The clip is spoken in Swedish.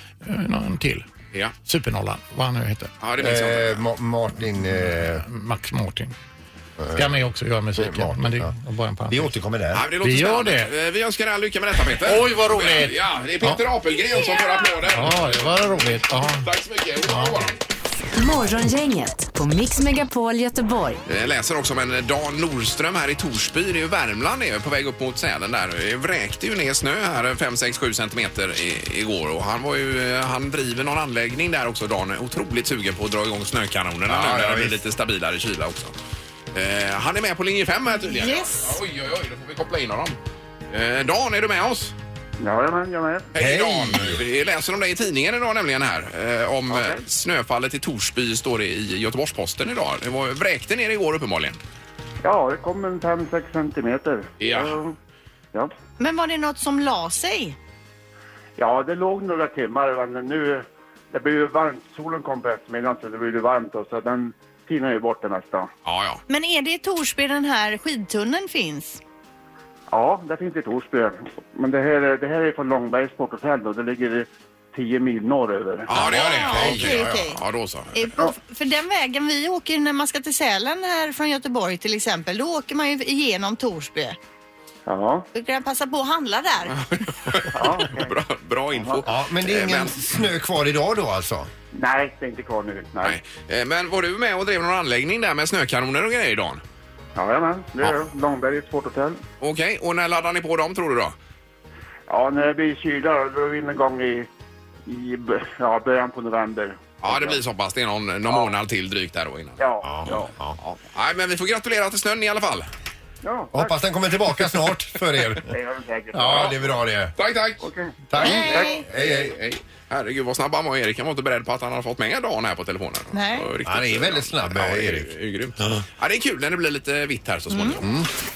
någon till. Ja. Supernollan, vad han nu heter. Ja, det minns jag inte. Eh, Ma- Martin... Eh, Max Martin. Ska med också göra musiken, Martin, men det ja. var bara en vi parentes. återkommer där. Ja, men det låter Vi gör spännande. det. Eh, Vi önskar all lycka med detta Peter. Oj, vad roligt. Ja, det är Peter Apelgren som får applåder. Ja, det var roligt. Ja. Tack så mycket. Ja. Morgongänget på Mix Megapol Göteborg. Eh, Jag läser också om en Dan Nordström här i Torsby. Det är ju Värmland det är på väg upp mot Sälen där. Det vräkte ju ner snö här eh, 5, 6, 7 centimeter i, igår och han var ju, eh, han driver någon anläggning där också Dan. Är Otroligt sugen på att dra igång snökanonerna Ja, nu när ja, det blir visst. lite stabilare kyla också. Eh, han är med på linje 5 här tydligen. Yes. Oj, oj, oj, då får vi koppla in honom. Eh, Dan, är du med oss? Jajamän, jag med. Hej, Hej. Dan! Vi läser om dig i tidningen idag nämligen här. Eh, om eh, snöfallet i Torsby står det i Göteborgs-Posten idag. Det var, vräkte ner igår uppenbarligen. Ja, det kom en 5-6 centimeter. Ja. Så, ja. Men var det något som la sig? Ja, det låg några timmar. Men nu, det blev ju varmt. Solen kom på eftermiddagen så det blev ju varmt och så den tinar ju bort det mesta. Ja, ja. Men är det i Torsby den här skidtunneln finns? Ja, det finns i Torsby. Men det här, är- det här är från Långbergs sporthotell och det ligger 10 mil norröver. Ja, det gör det. Ah, Okej, okej, ja, ja. okej. Ja, då så. Eh, På, för den vägen vi åker när man ska till Sälen här från Göteborg till exempel, då åker man ju igenom Torsby. Ja, Då kan jag passa på att handla där. ja okej. Bra, bra info. Ja, men det är Eh, ingen men- snö kvar idag då alltså? Nej, det är inte kvar nu. Nej. Nej. Eh, Men var du med och drev någon anläggning där med snökanoner och grejer, Dan? Jajamän, det är det. Långbergs sporthotell. Okej, och när laddar ni på dem tror du då? Ja, när det blir kyla då är vi en gång i, i b- ja, början på november. Ja, det blir så pass. Det är någon, någon månad till drygt där då innan. Ja, ja. Ja. Nej, men vi får gratulera till snön i alla fall. ja Jag tack. hoppas den kommer tillbaka snart för er. Det gör vi säkert. Ja, det är bra det. Tack, tack! Okej. Tack. Hej. Hej, hej. Hej. Herregud vad snabb han var Erik. Han var inte beredd på att han hade fått med Dan här på telefonen. Nej. Det var riktigt- Han är väldigt snabb, Ja, det är- Erik. Mm. det är grymt. Ja, det är kul när det blir lite vitt här så småningom.